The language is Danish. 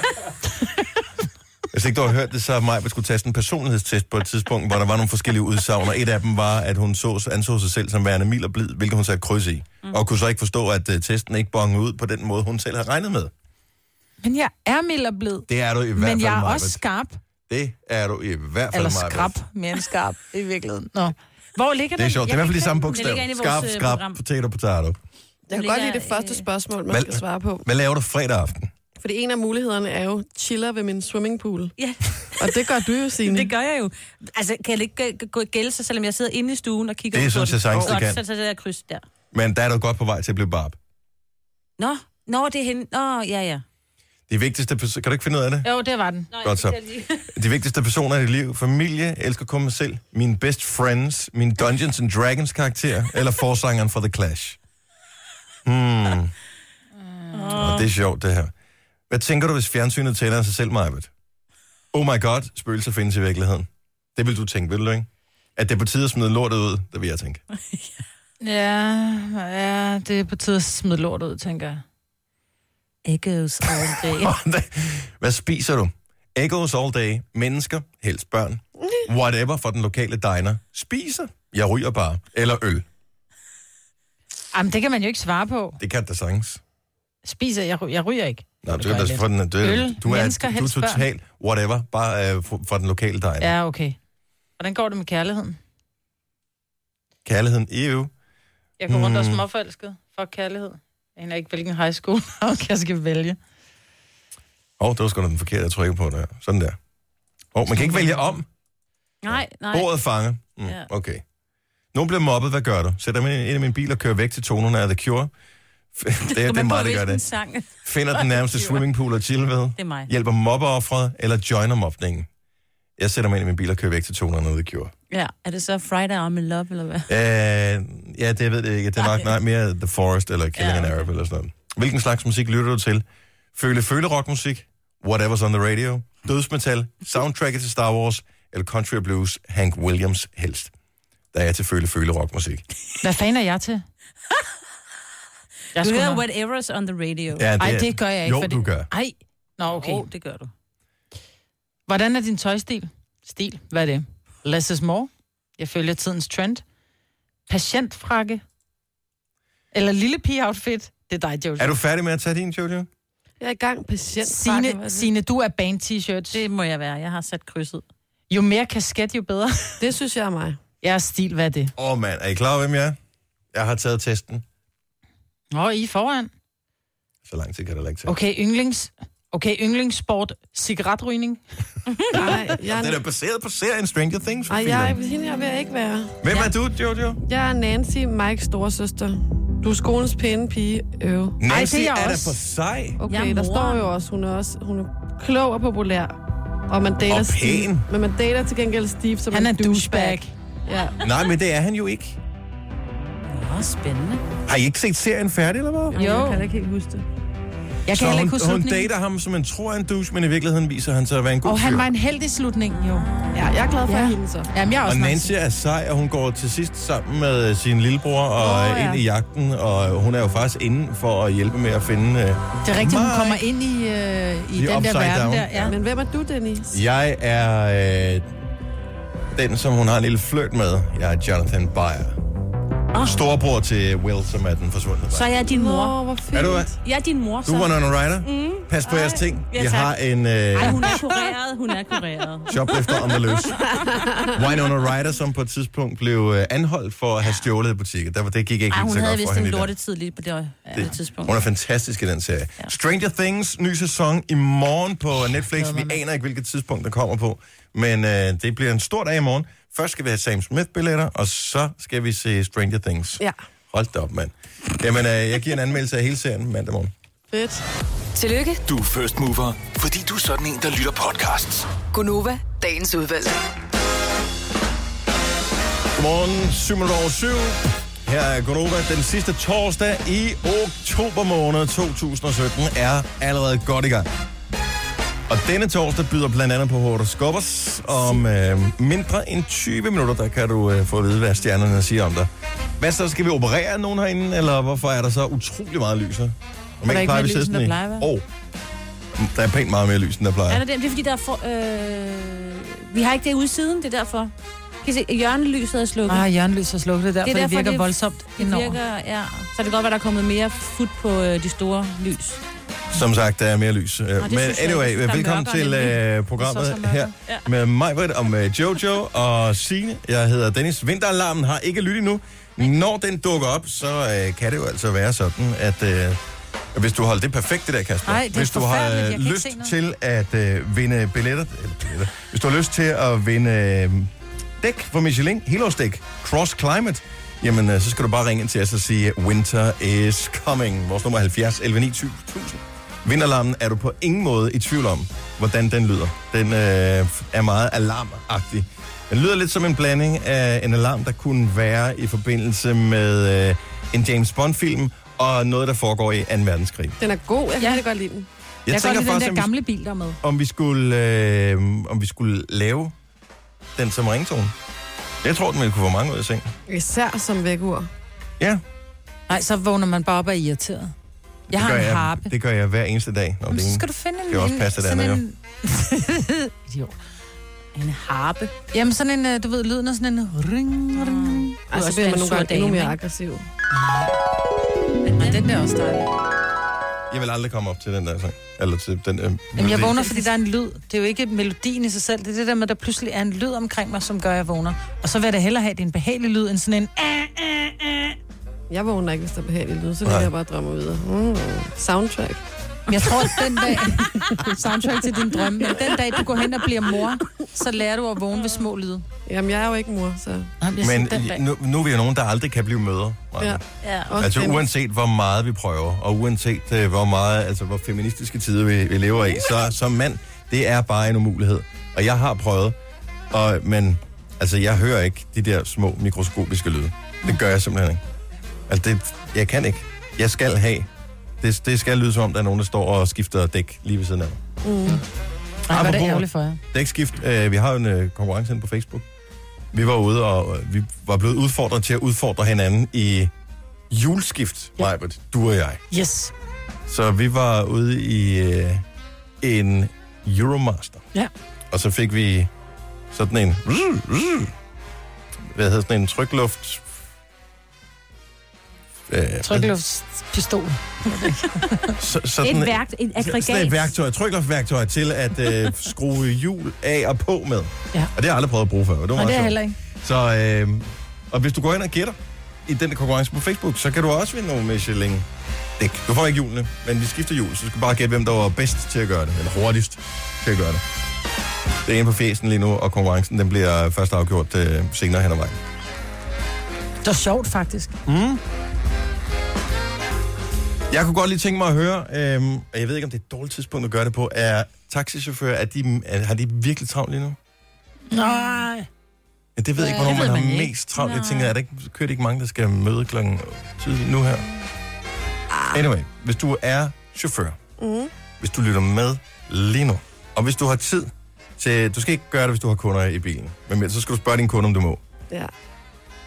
Hvis ikke du har hørt det, så har Maja skulle tage sådan en personlighedstest på et tidspunkt, hvor der var nogle forskellige udsagn, og et af dem var, at hun så, anså sig selv som værende mild og blid, hvilket hun satte kryds i, mm. og kunne så ikke forstå, at uh, testen ikke bongede ud på den måde, hun selv havde regnet med. Men jeg er mild og blid. Det er du i hvert fald, Men jeg er Maja. også skarp. Det er du i hvert fald, Eller Maja. skrab. Mere end skarp, i virkeligheden. Nå. Hvor ligger Det er sjovt. Det er i hvert fald de samme Det bogstaver. ligger inde i vores, Skarp, øh, skarp, program. potato, potato. Jeg kan ligger, godt lide det første øh, spørgsmål, man Hvad- skal svare på. Hvad laver du fredag aften? Fordi en af mulighederne er jo, chiller ved min swimmingpool. Ja, Og det gør du jo, Signe. det gør jeg jo. Altså, kan jeg ikke g- gå gælde sig, selvom jeg sidder inde i stuen og kigger Det ud på synes den? jeg sagtens, det Godt, kan. Så tager det der kryds der. Men der er du godt på vej til at blive barb. Nå, nå, det er hende. Nå, ja, ja. De vigtigste personer... Kan du ikke finde ud af det? Jo, det var den. Nå, Godt så. jeg skal lige- De vigtigste personer i dit liv. Familie, elsker kun mig selv. Mine best friends. Min Dungeons and Dragons karakter. Eller forsangeren fra The Clash. Hmm. Og det er sjovt, det her. Hvad tænker du, hvis fjernsynet tænder sig selv, Majbet? Oh my god, spøgelser findes i virkeligheden. Det vil du tænke, vil du ikke? At det er på tide at smide lortet ud, det vil jeg tænke. Ja, ja, det er på tide at smide lort ud, tænker jeg. Echoes all day. Hvad spiser du? Echoes all day. Mennesker, helst børn. Whatever for den lokale diner. Spiser. Jeg ryger bare. Eller øl. Jamen, det kan man jo ikke svare på. Det kan det da sagtens. Spiser, jeg, ry- jeg ryger ikke. Nå, Det du, gør jeg du, lidt. for den, du, Øl, du er, mennesker, du er helst børn. total whatever, bare øh, for, for den lokale diner. Ja. Ja, okay. Hvordan går det med kærligheden? Kærligheden, EU. Jeg går rundt og er Hmm. småforelsket for kærlighed. Jeg aner ikke, hvilken high school jeg skal vælge. Åh, oh, det var sgu da den forkerte, jeg trykker på der. Sådan der. Åh, oh, man kan ikke vælge om. Nej, nej. Bordet fanger. Mm, Ja. Okay. Nogen bliver mobbet, hvad gør du? Sætter mig ind i min bil og kører væk til tonen af The Cure. det, er- det er man mig, på, der gør hvilken det. Sang. Det Finder den nærmeste swimmingpool at chill ved. er mig. Hjælper mobbeoffret eller joiner mobningen. Jeg sætter mig ind i min bil og kører væk til 200 noget, det gjorde. Ja, er det så Friday I'm in love, eller hvad? Øh, ja, det ved jeg ikke. Det er nok nej, mere The Forest eller Killing Ja, an okay. Arab eller sådan noget. Hvilken slags musik lytter du til? Føle føle rockmusik? Whatever's on the radio? Dødsmetal? Soundtracket til Star Wars? Eller country og blues? Hank Williams helst. Der er til føle føle rockmusik. Hvad fanden er jeg til? Jeg Du skulle hører nok- whatever's on the radio. Ja, Ej, det gør jeg ikke. Jo, fordi- du gør. Ej. Nå, okay. Jo, det gør du. Hvordan er din tøjstil? Stil, hvad er det? Less is more. Jeg følger tidens trend. Patientfrakke. Eller lille pige-outfit. Det er dig, Jojo. Er du færdig med at tage din, Jojo? Jeg er i gang patient. Signe, Signe, du er band-t-shirts. Det må jeg være. Jeg har sat krydset. Jo mere kasket, jo bedre. Det synes jeg er mig. Jeg er stil, hvad er det? Åh, oh, mand. Er I klar over, hvem jeg er? Jeg har taget testen. Nå, I er foran. Så lang tid kan det ikke tage. Okay, yndlings... Okay, yndlingssport, cigaretrygning. Nej, jeg Det er da er, baseret på serien Stranger Things. for Ej, filan. jeg, hende jeg vil jeg ikke være. Hvem er du, Jojo? Jeg er Nancy, Mikes storesøster. Du er skolens pæne pige, øv. Nancy det er er, jeg er da også. for sej. Jeg er Okay, der moren. står jo også, hun er også hun er klog og populær. Og man dater Og pæn. Steve. Men man dater til gengæld Steve som Han er en douchebag. Ja. Nej, men det er han jo ikke. Nå, spændende. Har I ikke set serien færdig, eller hvad? Jo. Jeg Jo. kan da ikke helt huske det. Jeg Så kan heller hun, ikke huske hun slutningen. dater ham, som man tror er en douche, men i virkeligheden viser han sig at være en god Og fyr. han var en heldig slutning, jo. Ja, jeg er glad for Ja. ja. hende så. Jamen, jeg er Og også Nancy er sej, og hun går til sidst sammen med øh, sin lillebror og Åh, oh, ja. ind i jagten, og hun er jo faktisk inde for at hjælpe med at finde... Øh. Det er rigtigt, hun Mike. kommer ind i, øh, i Vi er den der upside verden down. der. Ja. Men hvem er du, Dennis? Jeg er øh, den, som hun har en lille flirt med. Jeg er Jonathan Beyer. Åh. Ah. Oh. Storbror til Will, som er den forsvundne. dreng. Så er jeg din mor. Nå, hvor fint. Er du hvad? Jeg er din mor, så. Du er Winona Ryder. Mm. Pas på jeres ting. Ja, Jeg tak. har en øh, Ej, hun er kureret. Hun er kureret. shoplifter on the loose. Winona Ryder, som på et tidspunkt blev øh, anholdt for at have stjålet i butikker. Der, var- det gik ikke Ej, helt hun så havde godt vist for en hende. i den. lortetid lige på det, det. det tidspunkt. Hun er fantastisk i den serie. Ja. Stranger Things, ny sæson i morgen på Netflix. Vi aner ikke, hvilket tidspunkt den kommer på. Men øh, det bliver en stor dag i morgen. Først skal vi have Sam Smith-billetter, og så skal vi se Stranger Things. Ja. Hold da op, mand. Jamen, øh, jeg giver en anmeldelse af hele serien mandag morgen. Fedt. Tillykke, Du er first mover, fordi du er sådan en, der lytter podcasts. Gunova, dagens udvalgte. Godmorgen, 7 minutter over 7. Her er Gonova. Den sidste torsdag i oktober måned 2017 er allerede godt i gang. Og denne torsdag byder blandt andet på horoskopers. Om øh, mindre end 20 minutter, der kan du øh, få at vide, hvad stjernerne siger om dig. Hvad så? Skal vi operere nogen herinde, eller hvorfor er der så utrolig meget lys her? Om der ikke mere lys, end der plejer at der være? oh, der er pænt meget mere lys, end der plejer. Er der det? Det er fordi, der er for, øh, vi har ikke det ude siden, det er derfor. Kan I se, hjørnelyset er slukket. Ah, jernlys har slukket det, er derfor det, er derfor, det virker det, voldsomt Det enormt. virker, ja. Så det kan godt være, der er kommet mere fut på øh, de store lys. Som sagt, der er mere lys. Øh, det Men synes jeg anyway, ikke. Der er velkommen mørkere til nemlig. øh, programmet Det er så, så her mørkere. med Ja. mig, Britt, og med Jojo og Signe. Jeg hedder Dennis. Vinteralarmen har ikke lyttet nu. Når den dukker op, så øh, kan det jo altså være sådan, at øh, hvis du holder det perfekt, det der, Kasper. Ej, det er hvis du har øh, forfærdeligt. Jeg kan ikke lyst se noget. til at øh, vinde billetter, eller billetter, hvis du har lyst til at vinde øh, dæk for Michelin, helårsdæk, Cross Climate, jamen øh, så skal du bare ringe ind til os og sige, winter is coming. Vores nummer er 70 11 9000. Vinteralarmen er du på ingen måde i tvivl om, hvordan den lyder. Den øh, er meget alarmagtig. Den lyder lidt som en blanding af en alarm, der kunne være i forbindelse med øh, en James Bond-film og noget, der foregår i 2. verdenskrig. Jeg, Den er god, jeg kan Ja. ja. godt lide den. Jeg, jeg kan godt lide den faktisk, der om, vi, gamle bil, der er med. om, vi skulle, øh, om vi skulle lave den som ringtone. Jeg tror, den ville kunne få mange ud af seng. Især som vækkeur. Ja, Nej, så vågner man bare op og er irriteret. Jeg har gør en jeg, harpe. Det gør jeg hver eneste dag. Nå, Jamen, det er så en- skal du finde en... Det er også en- passet, det sådan andet, en... Idiot. En harpe. Jamen sådan en, øh, du ved, lyden er sådan en ring, ring. Altså, så også bliver være man en nogle sur gange endnu dame, mere ikke? aggressiv. Men den der er også dejlig. Jeg vil aldrig komme op til den der sang. Eller til den øh, Jamen, jeg melodi. vågner, fordi der er en lyd. Det er jo ikke melodien i sig selv. Det er det der med, at der pludselig er en lyd omkring mig, som gør, at jeg vågner. Og så vil jeg da hellere have, at det er en behagelig lyd, end sådan en... Jeg vågner ikke, hvis der er behagelig lyd, så Nej. kan jeg bare drømme videre. Mm. Soundtrack. Men Jeg tror, at den dag... Soundtrack til din drømme. Men den dag, du går hen og bliver mor, så lærer du at vågne ved små lyde. Jamen, jeg er jo ikke mor, så... Nej, jeg Men siger den dag. nu, nu er vi jo nogen, der aldrig kan blive mødre. Ja. Ja. Ja. Også Altså dem. uanset hvor meget vi prøver, og uanset øh, hvor meget, altså hvor feministiske tider vi, vi lever i, så som mand, det er bare en umulighed. Og jeg har prøvet, og, men altså jeg hører ikke de der små mikroskopiske lyde. Det gør jeg simpelthen ikke. Altså det, jeg kan ikke. Jeg skal have. Det, det skal lyde som om, der er nogen, der står og skifter dæk lige ved siden af mig. Mm. Ej, var det apropos- ærgerligt for jer. Dækskift, øh, vi har jo en øh, konkurrence inde på Facebook. Vi var ude, og øh, vi var blevet udfordret til at udfordre hinanden i juleskift, ja. Majbert, du og jeg. Yes. Så vi var ude i øh, en Euromaster. Ja. Og så fik vi sådan en... Hvad hedder sådan en trykluft... Øh, Trykløftspistol. så, Et sådan, værkt, et aggregat. Sådan et værktøj, et trykluftværktøj til at øh, skrue hjul af og på med. Ja. Og det har jeg aldrig prøvet at bruge før. og Det var Og meget det er sjovt. heller ikke. Så, øh, og hvis du går ind og gætter i den der konkurrence på Facebook, så kan du også vinde nogle Michelin. Dæk. Du får ikke julene, men vi skifter jul, så du skal bare gætte, hvem der var bedst til at gøre det, eller hurtigst til at gøre det. Det er inde på fjesen lige nu, og konkurrencen den bliver først afgjort øh, senere hen ad vejen. Mm. Det var sjovt, faktisk. Jeg kunne godt lige tænke mig at høre, øh, og jeg ved ikke, om det er et dårligt tidspunkt at gøre det på, er taxichauffører, er de, er, har de virkelig travlt lige nu? Nej. Ja, det ved jeg ikke, hvornår Ja, det ved man, man man har ikke. mest travlt. Jeg tænker, er der ikke, kører det ikke mange, der skal møde klokken tidligt nu her? Ah. Anyway, hvis du er chauffør, Mm. hvis du lytter med lige nu, og hvis du har tid til... Du skal ikke gøre det, hvis du har kunder i bilen. Men så skal du spørge din kunde, om du må. Ja.